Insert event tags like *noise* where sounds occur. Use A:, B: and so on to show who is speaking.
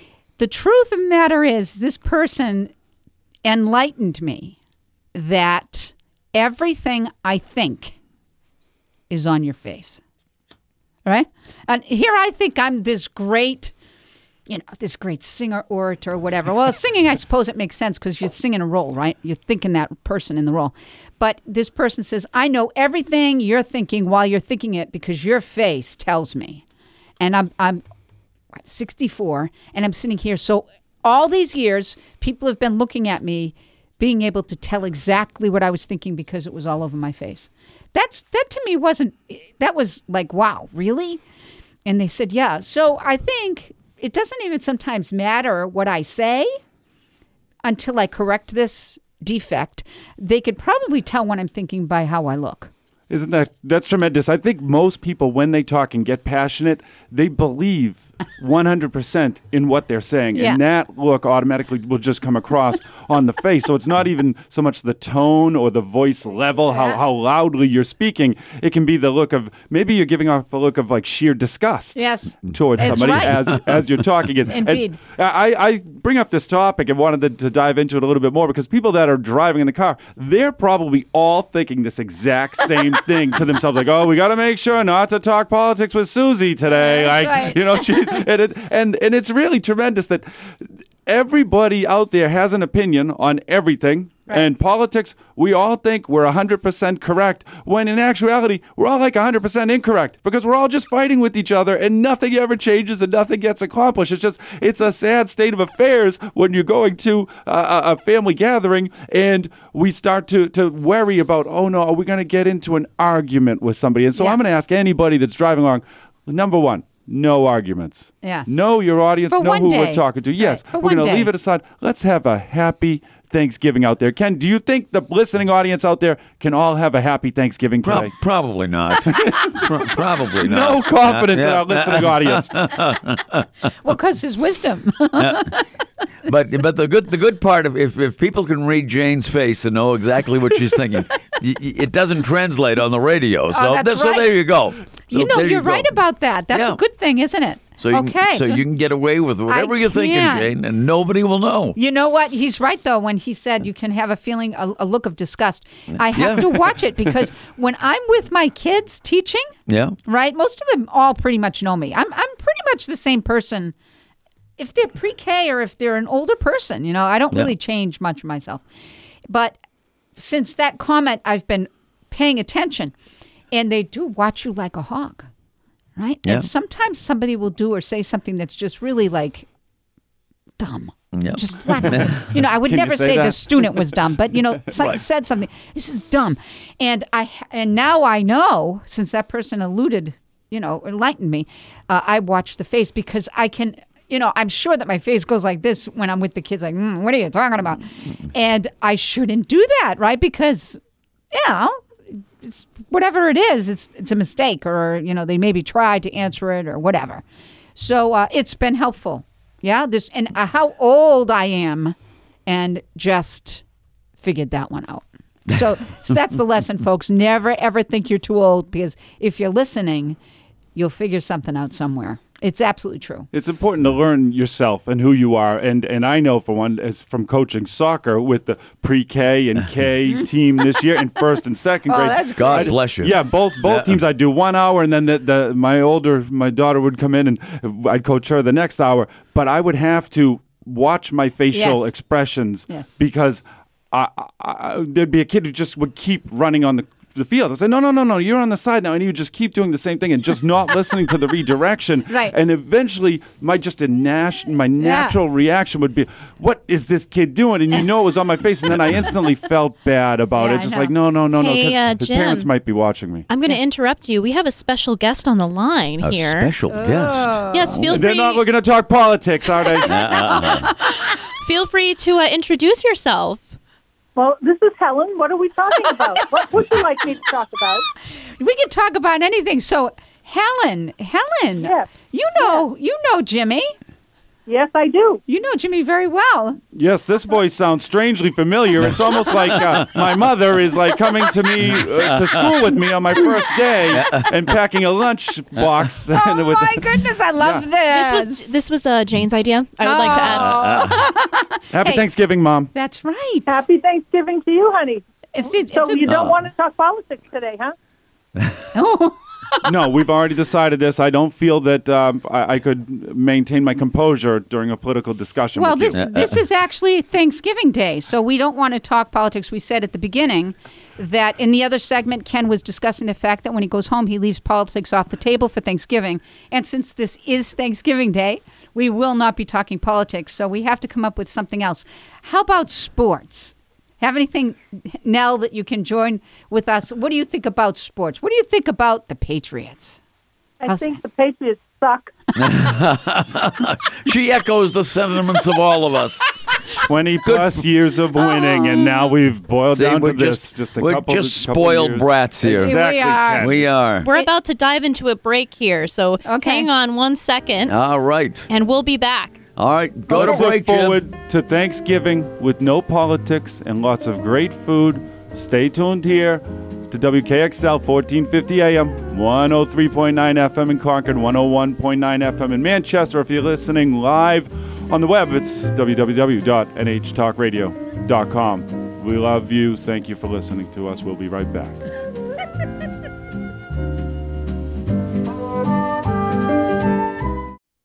A: The truth of the matter is, this person enlightened me that everything I think is on your face. Right? And here I think I'm this great, you know, this great singer, orator, whatever. Well, singing, I suppose it makes sense because you're singing a role, right? You're thinking that person in the role. But this person says, I know everything you're thinking while you're thinking it because your face tells me. And I'm, I'm what, 64 and I'm sitting here. So all these years, people have been looking at me, being able to tell exactly what I was thinking because it was all over my face. That's that to me wasn't that was like wow, really? And they said, "Yeah." So I think it doesn't even sometimes matter what I say until I correct this defect. They could probably tell what I'm thinking by how I look.
B: Isn't that that's tremendous? I think most people when they talk and get passionate, they believe *laughs* 100% in what they're saying
A: Yeah.
B: and that look automatically will just come across *laughs* on the face. So it's not even so much the tone or the voice level how how loudly you're speaking. It can be the look of maybe you're giving off a look of like sheer disgust
A: Yes.
B: towards
A: That's
B: somebody
A: right.
B: as as you're talking. *laughs* And, and
A: Indeed.
B: I, I bring up this topic and wanted to, to dive into it a little bit more because people that are driving in the car, they're probably all thinking this exact same thing to themselves, like, "Oh, we got to make sure not to talk politics with Susie today."
A: That's
B: like,
A: right.
B: you know, she and it, and and it's really tremendous that everybody out there has an opinion on everything. And politics, we all think we're 100% correct, when in actuality, we're all like 100% incorrect because we're all just fighting with each other and nothing ever changes and nothing gets accomplished. It's just, it's a sad state of affairs when you're going to a a family gathering and we start to, to worry about, oh no, are we going to get into an argument with somebody? And so
A: Yeah.
B: I'm going to ask anybody that's driving along number one, no arguments.
A: Yeah.
B: Know your audience,
A: For
B: know
A: one
B: who
A: day.
B: we're talking to. Yes.
A: Right, for
B: we're
A: one
B: going to
A: day.
B: leave it aside. Let's have a happy Thanksgiving out there. Ken, do you think the listening audience out there can all have a happy Thanksgiving
C: Pro-
B: today?
C: probably not. *laughs* Pro- probably not.
B: No
C: not.
B: confidence in
C: Yeah.
B: our listening *laughs* audience. *laughs*
A: Well, because his wisdom.
C: But but the good the good part of if, if people can read Jane's face and know exactly what she's thinking, y- y- it doesn't translate on the radio. Oh, so
A: Oh, that's
C: th- so
A: right.
C: there you go. So
A: you know, you're right about that. That's
C: Yeah.
A: a good thing, isn't it?
C: So you
A: okay.
C: can, so you can get away with whatever you're thinking. Jane, and nobody will know.
A: You know what? He's right though when he said you can have a feeling, a, a look of disgust. I have
C: Yeah.
A: to watch it *laughs* because when I'm with my kids teaching,
C: Yeah.
A: right? Most of them all pretty much know me. I'm I'm pretty much the same person. If they're pre-K or if they're an older person, you know, I don't
C: Yeah.
A: really change much myself. But since that comment, I've been paying attention, and they do watch you like a hawk, right?
C: Yeah.
A: And sometimes somebody will do or say something that's just really like dumb.
C: Yeah.
A: Just flat. *laughs* you know, I would
B: Can
A: never
B: say
A: say, the student was dumb, but you know, *laughs* so- said something. This is dumb, and I and now I know since that person alluded, you know, enlightened me. Uh, I watch the face because I can. You know, I'm sure that my face goes like this when I'm with the kids. Like, mm, what are you talking about? And I shouldn't do that, right? Because, you know, it's whatever it is, it's it's a mistake, or you know, they maybe tried to answer it or whatever. So uh, it's been helpful. Yeah, this and uh, how old I am, and just figured that one out. So, *laughs* so that's the lesson, folks. Never ever think you're too old because if you're listening, you'll figure something out somewhere. It's absolutely true.
B: It's important to learn yourself and who you are, and and I know for one, as from coaching soccer with the pre-K and K *laughs* team this year in first and second
A: Oh,
B: grade.
A: that's
C: God
A: great.
C: bless you.
B: Yeah, both both teams. I do one hour, and then the, the my older my daughter would come in, and I'd coach her the next hour. But I would have to watch my facial
A: Yes.
B: expressions
A: Yes.
B: because I, I, I, there'd be a kid who just would keep running on the. The field. I said, no, no, no, no. You're on the side now, and you would just keep doing the same thing and just not *laughs* listening to the redirection.
A: Right.
B: And eventually, my just a nas- my natural reaction would be, "What is this kid doing?" And you know it was on my face, and then I instantly *laughs* felt bad about
A: Yeah,
B: it. Just like, no, no, no, no,
D: Hey,
B: because
D: uh,
B: his parents might be watching me.
D: I'm going to interrupt you. We have a special guest on the line
C: A
D: here.
C: special guest.
D: Yes, feel free.
B: They're not looking to talk politics, are they? *laughs*
D: feel free to uh, introduce yourself.
E: Well, this is Helen. What are we talking *laughs* about? what would you like me to talk about?
A: We can talk about anything. So, Helen, Helen,
E: Yes.
A: you know, you know Jimmy.
E: Yes, I do.
A: You know Jimmy very well.
B: Yes, this voice sounds strangely familiar. It's almost like uh, my mother is like coming to me uh, to school with me on my first day and packing a lunch box. *laughs*
A: Oh *laughs*
B: with
A: my goodness, I love
D: This
A: this.
D: was this was uh, Jane's idea. I would like to add. *laughs*
B: Happy
A: Hey.
B: Thanksgiving, Mom.
A: That's right.
E: Happy Thanksgiving to you, honey.
A: It's, it's,
E: So
A: it's a-
E: you don't
C: Oh.
E: want to talk politics today, huh?
A: oh,
B: No, we've already decided this. I don't feel that um, I, I could maintain my composure during a political discussion
A: well,
B: with
A: this
B: you.
A: this is actually Thanksgiving Day, so we don't want to talk politics. We said at the beginning that in the other segment, Ken was discussing the fact that when he goes home, he leaves politics off the table for Thanksgiving. And since this is Thanksgiving Day, we will not be talking politics, so we have to come up with something else. How about sports? Have anything, Nell, that you can join with us? What do you think about sports? What do you think about the Patriots?
E: I
A: How's
E: think the Patriots suck. *laughs*
C: She echoes the sentiments of all of us.
B: 20 plus years of winning, and now we've boiled
C: See,
B: down
C: we're
B: to this.
C: just,
B: Just a
C: we're
B: couple
C: just
B: couple
C: spoiled
B: years.
C: brats here.
B: Exactly,
A: We are.
B: Ken.
C: We are.
D: We're about to dive into a break here, so
A: Okay.
D: hang on one second,
C: All right.
D: and we'll be back.
C: All right. Go
B: Let's
C: to break,
B: look
C: Jim.
B: forward to Thanksgiving with no politics and lots of great food. Stay tuned here to WKXL 1450 AM, 103.9 FM in Concord, 101.9 FM in Manchester. If you're listening live on the web, it's www.nhtalkradio.com. We love you. Thank you for listening to us. We'll be right back. *laughs*